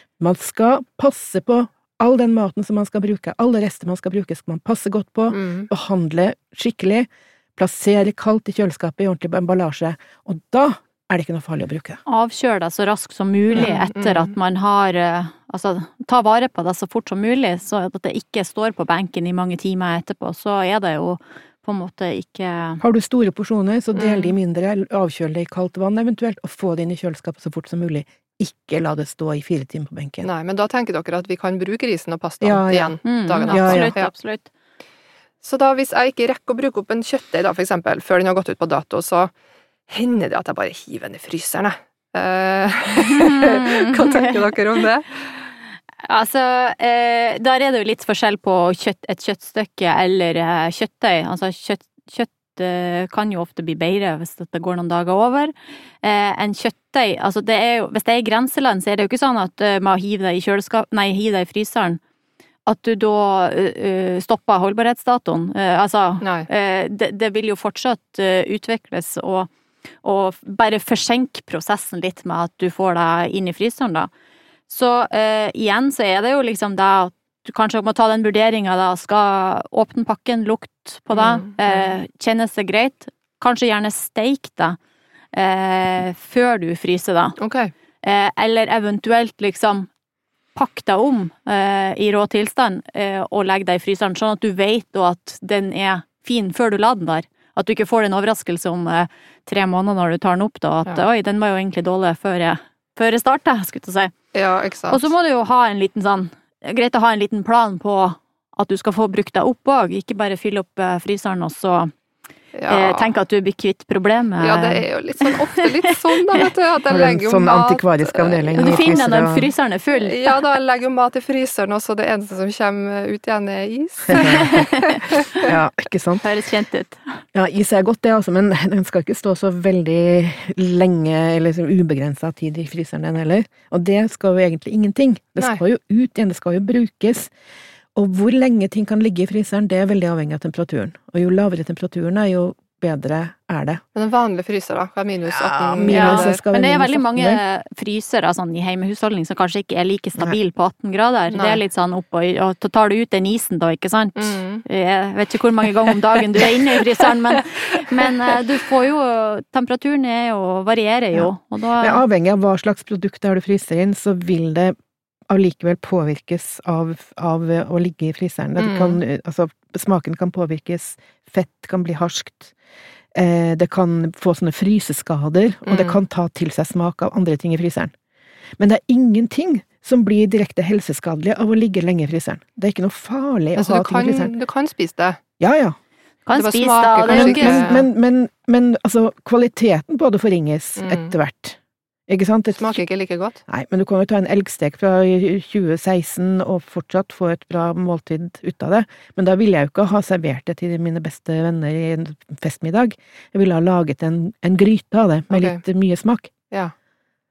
Man skal passe på all den maten som man skal bruke, alle rester man skal bruke, skal man passe godt på, Mm. behandle skikkelig, plassere kaldt i kjøleskapet i ordentlig emballasje, og da er det ikke noe farlig å bruke det. Avkjør deg så raskt som mulig Mm, etter mm. at man har eh, Altså, ta vare på det så fort som mulig, så at det ikke står på benken i mange timer etterpå. Så er det jo på en måte ikke Har du store porsjoner, så del Mm. de mindre, eller avkjøl det i kaldt vann eventuelt, og få det inn i kjøleskapet så fort som mulig. Ikke la det stå i fire timer på benken. Nei, men da tenker dere at vi kan bruke risen og pastaen Ja, ja. igjen. mm, Dagen etter. Ja, ja. Absolutt, absolutt. Så da hvis jeg ikke rekker å bruke opp en kjøttdeig, da, for eksempel, før den har gått ut på dato, så hender det at jeg bare hiver den i fryseren, jeg. Eh, Hva tenker dere om det? Altså, eh, der er det jo litt forskjell på kjøtt, et kjøttstykke eller eh, kjøttdeig. Altså, kjøtt, kjøtt eh, kan jo ofte bli bedre hvis det går noen dager over. Eh, en kjøttdeig, altså det jo, hvis det er i grenseland, så er det jo ikke sånn at eh, med å hive det i kjøleskap, nei, hive det i fryseren, at du da stopper holdbarhetsdatoen. Altså. Eh, det, det vil jo fortsatt utvikles og, og bare forsenke prosessen litt med at du får det inn i fryseren, da. Så igjen så er det jo liksom det at du kanskje må ta den vurderinga da, skal åpne pakken, lukt på det, Mm, eh, kjennes det greit? Kanskje gjerne steik det eh, før du fryser det. Ok. Eh, eller eventuelt liksom pakk deg om eh, i rå tilstand eh, og legg deg i fryseren, sånn at du vet at den er fin før du la den der. At du ikke får en overraskelse om eh, tre måneder når du tar den opp, da, at Ja. oi, den var jo egentlig dårlig før jeg, før jeg starta, skulle jeg si. Ja. Og så må du jo ha en liten sånn Greit å ha en liten plan på at du skal få brukt deg opp òg, ikke bare fylle opp eh, fryseren og så ja. tenker at du blir kvitt problemet. Ja, det er jo litt sånn, ofte litt sånn, da, vet du. At jeg legger jo sånn mat antikvarisk avdeling? Du i finner den når og- fryseren er full. Ja da, jeg legger jo mat i fryseren, og så det eneste som kommer ut igjen, er is. Ja, ikke sant? Høres kjent ut. Ja, is er godt det, altså, men den skal ikke stå så veldig lenge, eller liksom ubegrensa tid i fryseren den heller. Og det skal jo egentlig ingenting. Det skal jo ut igjen, det skal jo brukes. Og hvor lenge ting kan ligge i fryseren, det er veldig avhengig av temperaturen. Og jo lavere temperaturen er, jo bedre er det. Men en vanlig fryser, da? Hva er minus 18? Ja, minus ja. skal men det er veldig mange frysere sånn, i heimehusholdning som kanskje ikke er like stabile på 18 grader. Det er litt sånn opp og, og så tar du ut den isen da, ikke sant? Mm. Jeg vet ikke hvor mange ganger om dagen du er inne i fryseren, men, men eh, du får jo Temperaturen er jo, varierer jo, og da Men avhengig av hva slags produkt er du fryser inn, så vil det allikevel påvirkes av, av å ligge i fryseren. Mm. kan, altså, smaken kan påvirkes, fett kan bli harskt, eh, det kan få sånne fryseskader, og det Mm. kan ta til seg smak av andre ting i fryseren. Men det er ingenting som blir direkte helseskadelig av å ligge lenge i fryseren. Det er ikke noe farlig å Altså, ha du, ting i kan, fryseren. du kan spise det. Ja, ja. kan det spise smaker det, er ikke- Men, men, men, men altså, kvaliteten på det forringes Mm. etter hvert. Ikke sant? Et, Smaker ikke like godt. Nei, men du kan jo ta en elgstek fra 2016 og fortsatt få et bra måltid ut av det. Men da ville jeg jo ikke ha servert det til mine beste venner i en festmiddag. Jeg ville ha laget en, en gryte av det, med okay. litt mye smak. Ja.